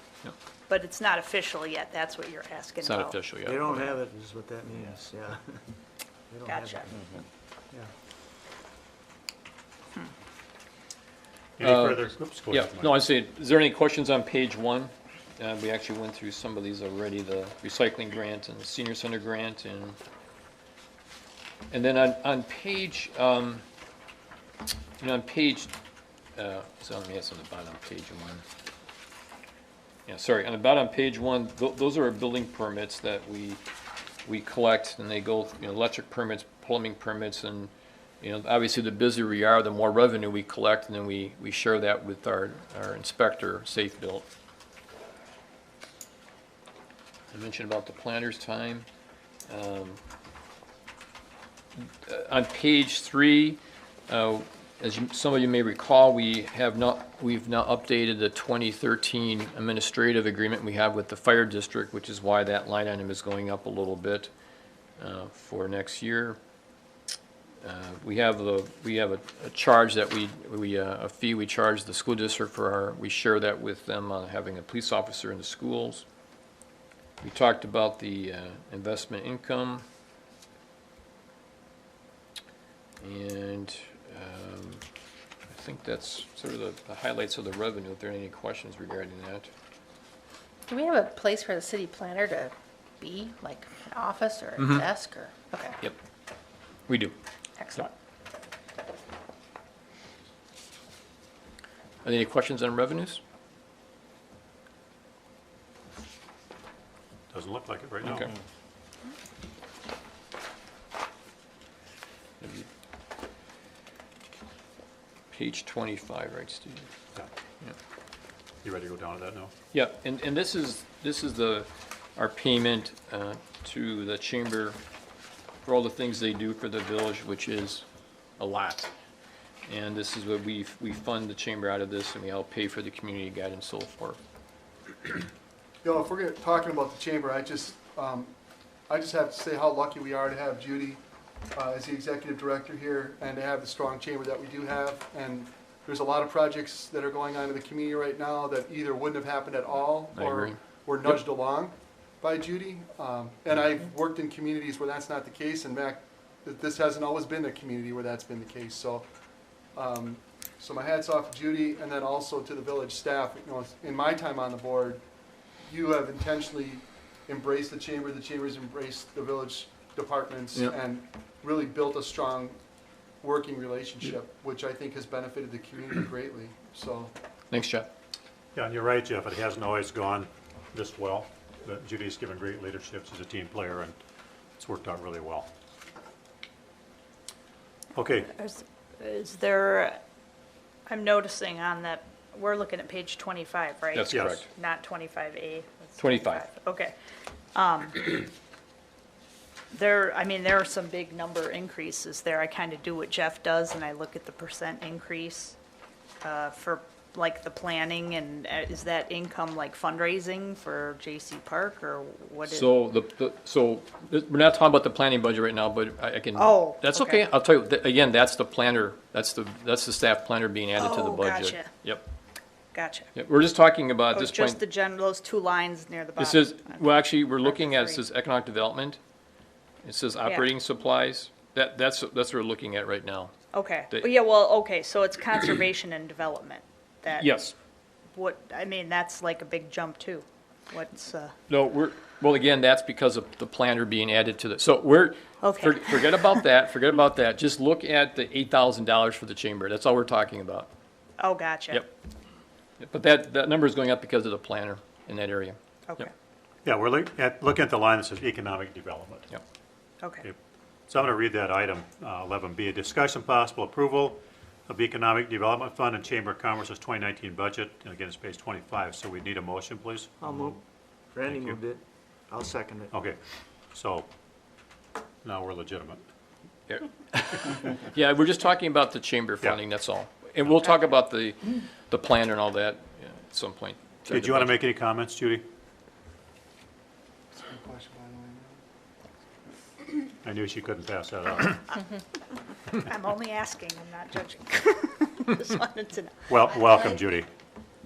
Yep. But it's not official yet, that's what you're asking It's not about. official yet. They don't have it, is what that means, yeah. They don't have it. Gotcha. Yeah. Any Uh, further, oops, go Yeah, ahead. no, Mike. I see. Is there any questions on page one? Uh, we actually went through some of these already, the recycling grant and the senior center grant and, and then on, on page, um, you know, on page, uh, so let me ask on the bottom of page one. Yeah, sorry, on the bottom of page one, tho- those are our building permits that we, we collect and they go, you know, electric permits, plumbing permits and, you know, obviously the busier we are, the more revenue we collect and then we, we share that with our, our inspector, Safe Built. I mentioned about the planner's time. Um, uh, On page three, uh, as you- some of you may recall, we have not, we've now updated the 2013 administrative agreement we have with the fire district, which is why that line item is going up a little bit uh, for next year. Uh, We have the, we have a a charge that we, we, uh, a fee we charge the school district for our, we share that with them on having a police officer in the schools. We talked about the uh, investment income. And um, I think that's sort of the- the highlights of the revenue, if there are any questions regarding that. Do we have a place for the city planner to be, like an office or a desk or, okay, Yep, we do. excellent. Are there any questions on revenues? Doesn't look like it right now. Okay. Page 25, right, Steve? Yeah. Yeah. You ready to go down to that now? Yeah, and, and this is, this is the, our payment uh, to the chamber for all the things they do for the village, which is a lot. And this is what we, we fund the chamber out of this, and we help pay for the community guide and so forth. Yo, if we're gonna- talking about the chamber, I just, um, I just have to say how lucky we are to have Judy uh, as the executive director here and to have the strong chamber that we do have. And there's a lot of projects that are going on in the community right now that either wouldn't have happened at all I or agree. were nudged along by Judy. Um, And I've worked in communities where that's not the case and Mac, th- this hasn't always been a community where that's been the case. So um, So my hat's off to Judy and then also to the village staff. You know, in my time on the board, you have intentionally embraced the chamber, the chamber's embraced the village departments Yeah. and really built a strong working relationship, which I think has benefited the community greatly. So Thanks, Jeff. Yeah, and you're right, Jeff, it hasn't always gone this well, but Judy's given great leadership, she's a team player, and it's worked out really well. Okay, Is- Is there, I'm noticing on that, we're looking at page 25, right? That's Yes. correct. Not 25A? That's 25. Okay. Um, There, I mean, there are some big number increases there. I kind of do what Jeff does, and I look at the percent increase uh, for, like, the planning, and uh, is that income like fundraising for J.C. Park, or what is? So the, the- so, th- we're not talking about the planning budget right now, but I I can. Oh, That's okay. okay, I'll tell you, th- again, that's the planner, that's the, that's the staff planner being added to the Oh, budget. gotcha. Yep, Gotcha. Yep, we're just talking about at Oh, this just point. the gen, those two lines near the bottom. It says, well, actually, we're looking at, it three. says economic development. It says operating supplies. That, that's, that's what we're looking at right now. Okay, the- Well, yeah, well, okay, so it's conservation and development, that. Yes. What, I mean, that's like a big jump too, what's, uh, No, we're, well, again, that's because of the planner being added to the, so we're, Okay. for- forget about that, forget about that. Just look at the eight thousand dollars for the chamber. That's all we're talking about. oh, gotcha. Yep. But that, that number is going up because of the planner in that area. Okay, Yep. yeah, we're looking at, looking at the line that says economic development. Yep. okay, Okay. So I'm going to read that item, uh, 11B. Discussion possible approval of Economic Development Fund and Chamber of Commerce's 2019 budget. And again, it's page 25, so we need a motion, please. I'll move. Randy Thank you. moved it. I'll second it. Okay, so now we're legitimate. Yeah, we're just talking about the chamber Yeah. funding, that's all. And we'll talk about the, the planner and all that yeah, at some point. Did you want to make any comments, Judy? I knew she couldn't pass that up. I'm only asking, I'm not judging. Just wanted to know. Well, welcome, Judy.